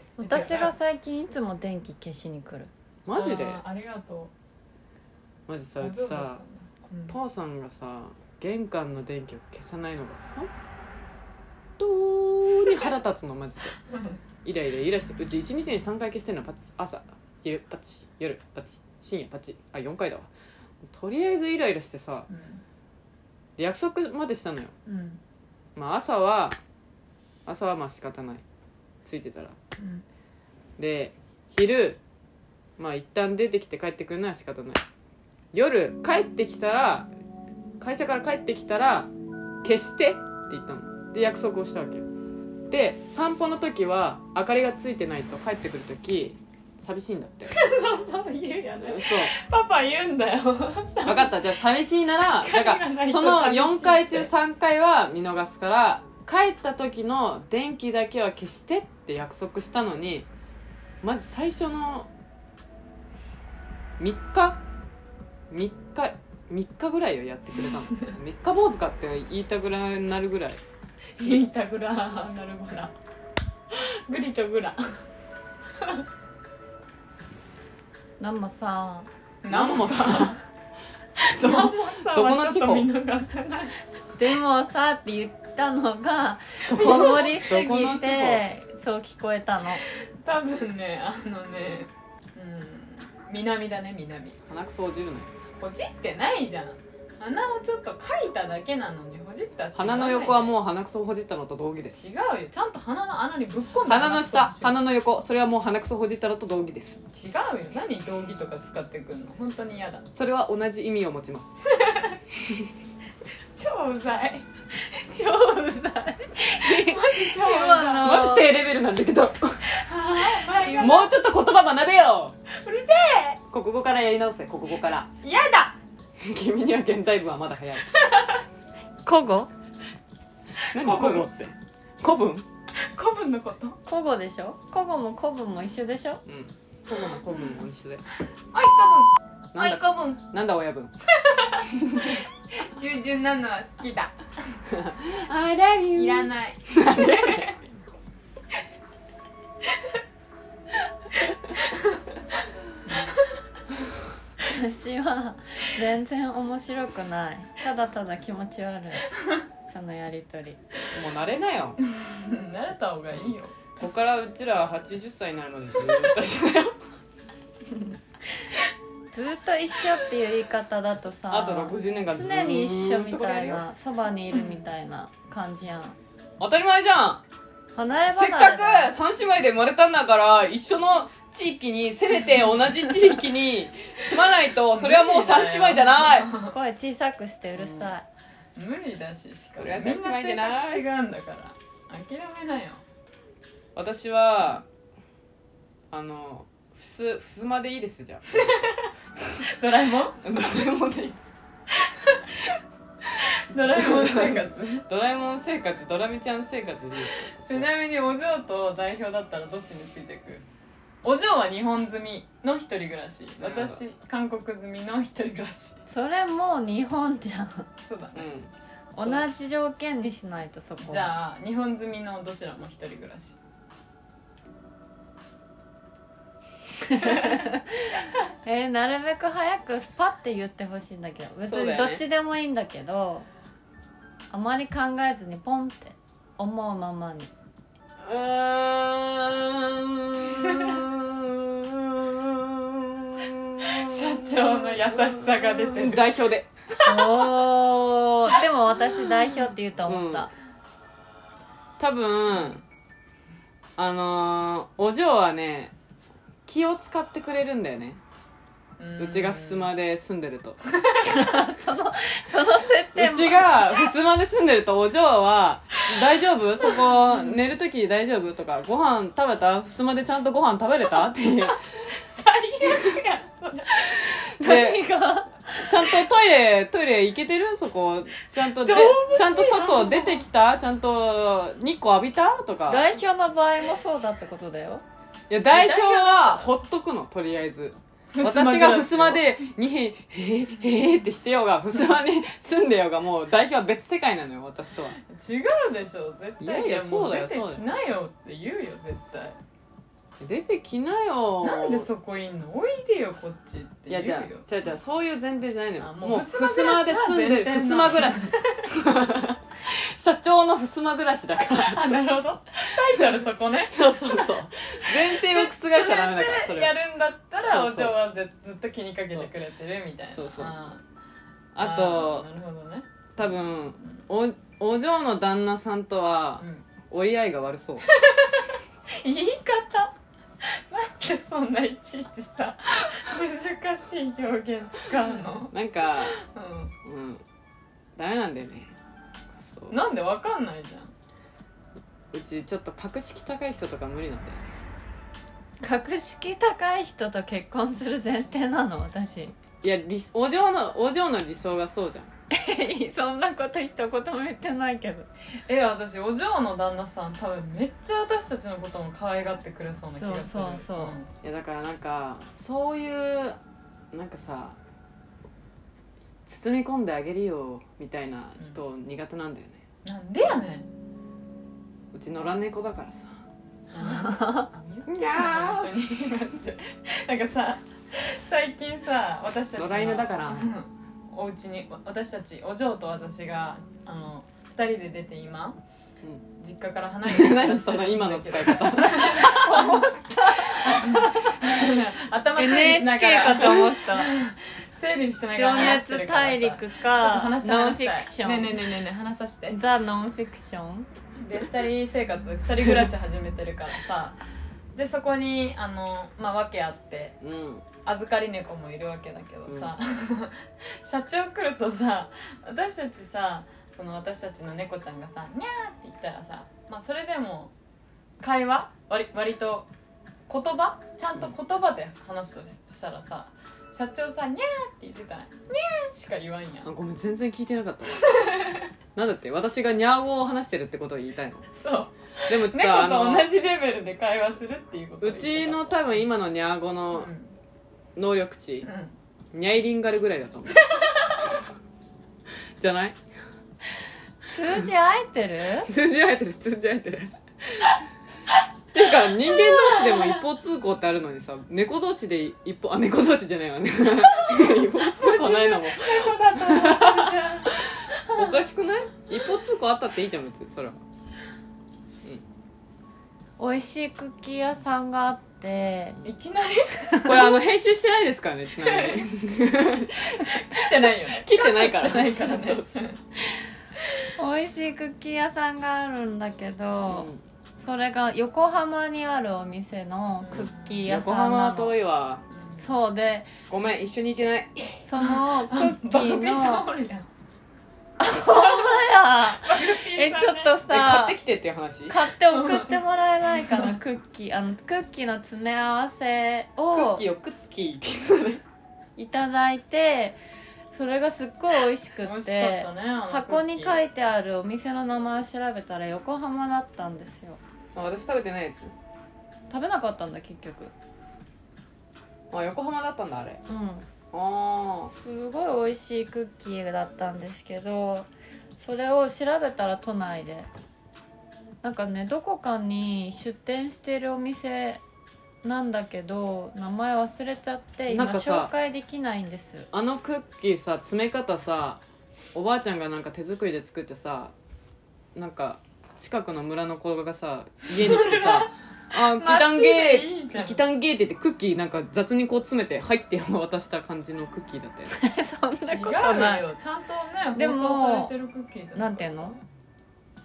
私が最近いつも電気消しに来るマジであーありがとマジうさうちさうん父さんがさ玄関の電気を消さないのが本当に腹立つのマジでイライライラしてうち1日に3回消してるのパチ朝昼パチ夜パチ深夜パチあ4回だわとりあえずイライラしてさで約束までしたのようんうんまあ朝は朝はまあ仕方ないついてたらうんで昼まあ一旦出てきて帰ってくるのは仕方ない夜帰ってきたら会社から帰ってきたら消してって言ったので約束をしたわけよで散歩の時は明かりがついてないと帰ってくる時寂しいんだって そうそう言うよそうねパパ言うんだよ分かったじゃあ寂しい ならだ光かがならいそとの寂しいって4回中3回は見逃すから帰った時の電気だけは消してって約束したのにまず最初の3日3日3日ぐらいをやってく れたの3日坊主かって言いたくらいになるぐらい言いたぐらなるぐらぐりとぐらでもさなんもさど どうこどこのの地地方方見逃さないでもさって言ったの がどこもりすどこぎの地方てそう聞こえたの多分ねあのねうん南だね南鼻くそ落ちるのよほじってないじゃん鼻をちょっとかいただけなのにほじったって鼻の横はうもう鼻くそをほじったのと同義です違うよちゃんと鼻の穴にぶっ込んだ鼻の下鼻の横それはもう鼻くそほじったのと同義です違うよ何道義とか使ってくんの本当に嫌だそれは同じ意味を持ちます超うざい 超うざいマジ超うあざいーマジ低レベルなんだけど前がもうちょっと言葉学べようる国語からやり直せ国語からせえ嫌だ君には現代文はまだ早い古語古何文古語って古文古文のこと古語でしょ古語も古文も一緒でしょうん古語も古文も一緒でおい古文おなんいだ古文なんだ親分従順なのは好きだ I love い you らない私は全然面白くないただただ気持ち悪 いそのやりとりもう慣れなようん 慣れた方がいいよここからうちら80歳になるまで ずっと一緒だよずっと一緒っていう言い方だとさあと60年間ず常に一緒ーっみとこれやたるいよなそばにいるみたいな感じやん当たり前じゃん離れ離せっれかだよく三姉妹で生まれたんだから一緒の地域にせめて同じ地域に住まないとそれはもう三姉妹じゃない声小さくしてうるさい、無理だししかそもれはみんな性違うんじゃない格違うんだから諦めなよ私はあのふすふすまでいいですじゃドラえもんあ ドラえもんでいいドラえもん生活ドラえもん生活ドラミちゃん生活でいいですちなみにお嬢と代表だったらどっちについていくお嬢は日本済みの一人暮らしなるほど私韓国済みの一人暮らしそれもう日本じゃんそうだねうん同じ条件にしないとそこじゃあ日本済みのどちらも一人暮らしえーなるべく早くスパッて言ってほしいんだけど別そうだにどよねっちでもいいんだけど、あまり考えずにポンって思うままにうー ん社長の優しさが出てる代表でお ーでも私代表って言うと思った、多分あのーお嬢はね気を使ってくれるんだよねうちがま襖で住んでると その設定うちが襖で住んでるとお嬢は「大丈夫そこ寝る時大丈夫?」とか「ご飯食べた襖でちゃんとご飯食べれた?」っていう最悪やそれで何が「ちゃんとトイレトイレ行けてるそこちゃんとで動物ちゃんと外出てきたちゃんと日光浴びた?」とか代表の場合もそうだってことだよいや代表はほっとくのとりあえず 私が襖襖でにへへへへってしてようが襖に住んでようがもう代表は別世界なのよ私とは違うでしょ絶対いやいもやそうだよ出てきなよって言うよ絶対出てきなよなんでそこいんのおいでよこっちってい言やうじよゃあ違う違うそういう前提じゃないのよあもうもう襖暮襖らしでは住んでる前提な襖暮らし社長の襖暮らしだか らあなるほどタイトルそこ ねそうそうそう前提を覆しちゃダメだからそそれれでやはるんだったらそおうそう嬢はずずっと気にかけてくれてるみたいなそうそうあーあとあーなるほどね多分おお嬢の旦那さんとはう折り合いが悪そうん言い方 なんでそんないちいちさ難しい表現使うの、なんかう、うんダメなんだよねそうんなんでわかんないじゃんうちちょっと格式高い人とか無理なんだよね格式高い人と結婚する前提なの 私いや理お嬢のお嬢の理想がそうじゃんそんなこと一言も言ってないけどえ私お嬢の旦那さん多分めっちゃ私たちのことも可愛がってくれそうな気がするそうそうそういやだからなんかそういうなんかさ包み込んであげるよみたいな人苦手なんだよね、んなんでや ねうち野良猫だからさんいや本当にマジでなんかさ最近さ私たちの野良犬だからうんお家に私たちお嬢と私があの2人で出て今、う実家から離れ て何その今の使い方頭整理しな NHK がからと思った整理しなが情ら話して熱るからさ大ちょ陸っとか話してノン話しフたいィクション、ねえねえねえねえ話させてザ・ノンフィクションで2人生活2人暮らし始めてるからさでそこにあの、まあ、訳あってうん預かり猫もいるわけだけどさ、 社長来るとさ私たちさその私たちの猫ちゃんがさ「にゃー」って言ったらさ、まあ、それでも会話割割と言葉ちゃんと言葉で話すとしたらさ社長さ「にゃー」って言ってたら「にゃー」しか言わんやんあごめん全然聞いてなかったわ なんだって私がニャー語を話してるってことを言いたいのそうでもさ猫あとの同じレベルで会話するっていうことを言うってちたの多分今のニャー語うのん能力値う、んニャイリンガルぐらいだ と思うじゃない数字合えてる通じ合えてる通じ合えてるていうか人間同士でも一方通行ってあるのにさ猫同士で一方あ猫同士じゃないわ ね一方通行ないのも猫だと思ったじゃんおかしくない一方通行あったっていいじゃん別にそれは美味しいクッキー屋さんがあっていきなりこれあの編集してないですからねちなみに切ってないよね切ってないかカらットしてないからねそう美味しいクッキー屋さんがあるんだけど、うん それが横浜にあるお店のクッキー屋横さん浜なはの、遠いわそうでごめん一緒に行けないそのクッ キバーグピーさんのおるやんえちょっとえ買さってきてっていう話ク買って送ってもらえないかなクッキーあのクッキーの詰め合わせッをキーをクッキーって言うのねいただいてそれがすっごい美味しく美味っしかってたねあの箱に書ていてあるお店の名前を調べたら横浜だったんですよあ私食べてないやつ食べなかったんだ結局あ横浜だったんだあれうんあすごい美味しいクッキーだったんですけどそれを調べたら都内でなんかねどこかに出店してるお店なんだけど名前忘れちゃって今なんかさ紹介できないんですああのクッキーさ詰め方さおばあちゃんがなんか手作りで作ってさなんか近くの村の子がさ家に来てさ「あー街きたんげでいいじゃーんきたんげー」って言ってクッキーなんか雑にこう詰めて入って渡した感じのクッキーだったよねそんな違ことなういよちゃんとねで放も送されてるクッキーじゃなんていうの